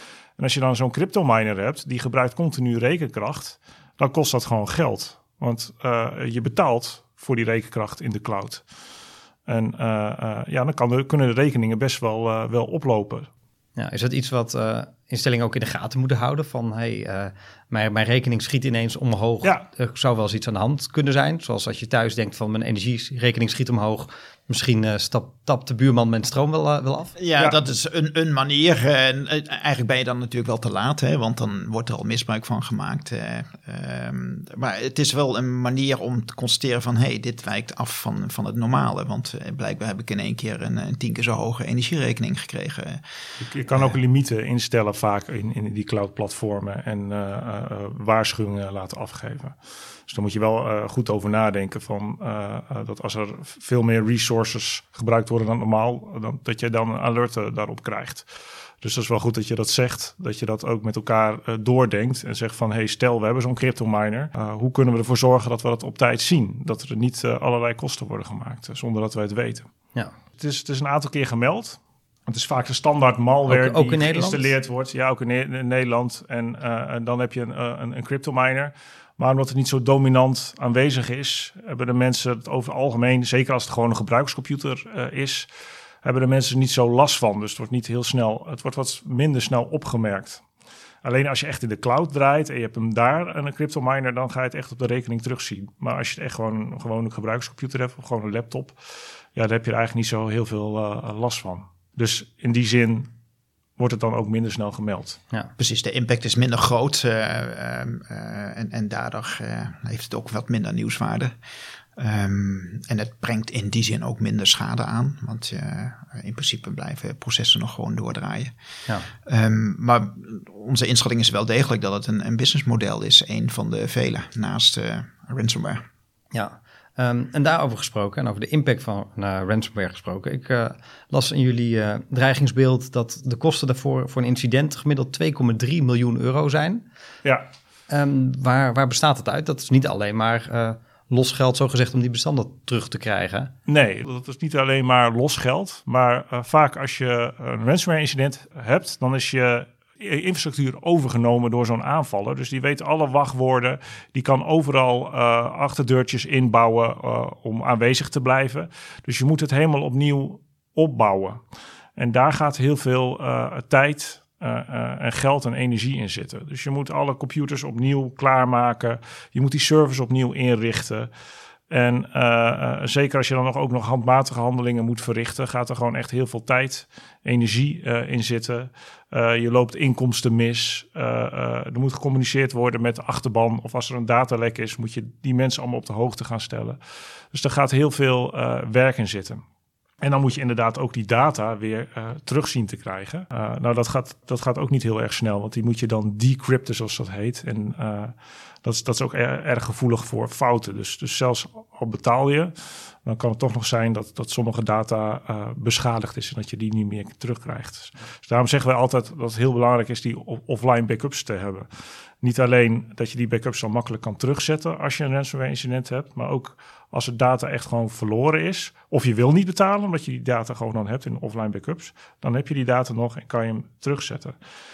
En als je dan zo'n crypto miner hebt, die gebruikt continu rekenkracht, dan kost dat gewoon geld. Want je betaalt voor die rekenkracht in de cloud. En uh, uh, ja, dan kan kunnen de rekeningen best wel, uh, wel oplopen. Ja, is dat iets wat instellingen ook in de gaten moeten houden? Van hey, mijn, mijn rekening schiet ineens omhoog. Ja. Er zou wel eens iets aan de hand kunnen zijn. Zoals als je thuis denkt van mijn energierekening schiet omhoog. Misschien uh, stap, tapt de buurman met stroom wel, uh, wel af. Ja, dat is een, een manier. En uh, eigenlijk ben je dan natuurlijk wel te laat, hè, want dan wordt er al misbruik van gemaakt. Um, maar het is wel een manier om te constateren van... hé, hey, dit wijkt af van, van het normale. Want blijkbaar heb ik in één keer een, een tien keer zo hoge energierekening gekregen. Je, kan ook limieten instellen vaak in, in die cloud-platformen... en waarschuwingen laten afgeven. Dus dan moet je wel goed over nadenken van dat als er veel meer resources gebruikt worden dan normaal, dan, dat je dan een alert daarop krijgt. Dus dat is wel goed dat je dat zegt, dat je dat ook met elkaar doordenkt en zegt van hey stel we hebben zo'n crypto miner, hoe kunnen we ervoor zorgen dat we dat op tijd zien? Dat er niet allerlei kosten worden gemaakt zonder dat wij het weten. Ja. Het, is, het is een aantal keer gemeld. Het is vaak de standaard malware Ook- ook die geïnstalleerd wordt. Ja, ook in, Ne- in Nederland. En, eh, en dan heb je een, eh, een, een crypto miner. Maar omdat het niet zo dominant aanwezig is, hebben de mensen het over het algemeen, zeker als het gewoon een gebruikscomputer eh, is, hebben de mensen er niet zo last van. Dus het wordt niet heel snel, het wordt wat minder snel opgemerkt. Alleen als je echt in de cloud draait en je hebt hem daar een crypto miner, dan ga je het echt op de rekening terugzien. Maar als je het echt gewoon een gewone gebruikscomputer hebt of gewoon een laptop, ja, daar heb je er eigenlijk niet zo heel veel last van. Dus in die zin wordt het dan ook minder snel gemeld. Ja. Precies, de impact is minder groot eh, ehm, eh, en, en daardoor eh, heeft het ook wat minder nieuwswaarde. Ehm, en het brengt in die zin ook minder schade aan, want eh, in principe blijven processen nog gewoon doordraaien. Ja. Ehm, maar onze inschatting is wel degelijk dat het een, een businessmodel is, een van de vele, naast eh, ransomware. Ja, Ehm, en daarover gesproken en over de impact van ransomware gesproken. Ik eh, las in jullie eh, dreigingsbeeld dat de kosten daarvoor voor een incident gemiddeld 2,3 miljoen euro zijn. Ja, Ehm, waar, waar bestaat het uit? Dat is niet alleen maar eh, los geld, zo gezegd, om die bestanden terug te krijgen. nee, dat is niet alleen maar los geld. Maar vaak als je een ransomware incident hebt, dan is je infrastructuur overgenomen door zo'n aanvaller. Dus die weet alle wachtwoorden. Die kan overal eh, achterdeurtjes inbouwen eh, om aanwezig te blijven. Dus je moet het helemaal opnieuw opbouwen. En daar gaat heel veel eh, tijd en geld en energie in zitten. Dus je moet alle computers opnieuw klaarmaken. Je moet die servers opnieuw inrichten. En eh, zeker als je dan nog ook nog handmatige handelingen moet verrichten, gaat er gewoon echt heel veel tijd, energie eh, in zitten. Eh, je loopt inkomsten mis. Er moet gecommuniceerd worden met de achterban. Of als er een datalek is, moet je die mensen allemaal op de hoogte gaan stellen. Dus er gaat heel veel werk in zitten. En dan moet je inderdaad ook die data weer eh terug zien te krijgen. Eh, nou, dat gaat, dat gaat ook niet heel erg snel, want die moet je dan decrypten, zoals dat heet. En eh, dat, is, dat is ook er- erg gevoelig voor fouten. Dus, dus zelfs al betaal je, dan kan het toch nog zijn dat, dat sommige data eh, beschadigd is en dat je die niet meer terugkrijgt. Dus daarom zeggen wij altijd dat het heel belangrijk is die offline backups te hebben. Niet alleen dat je die backups dan makkelijk kan terugzetten als je een ransomware incident hebt, maar ook als de data echt gewoon verloren is, of je wil niet betalen omdat je die data gewoon dan hebt in offline backups, dan heb je die data nog en kan je hem terugzetten.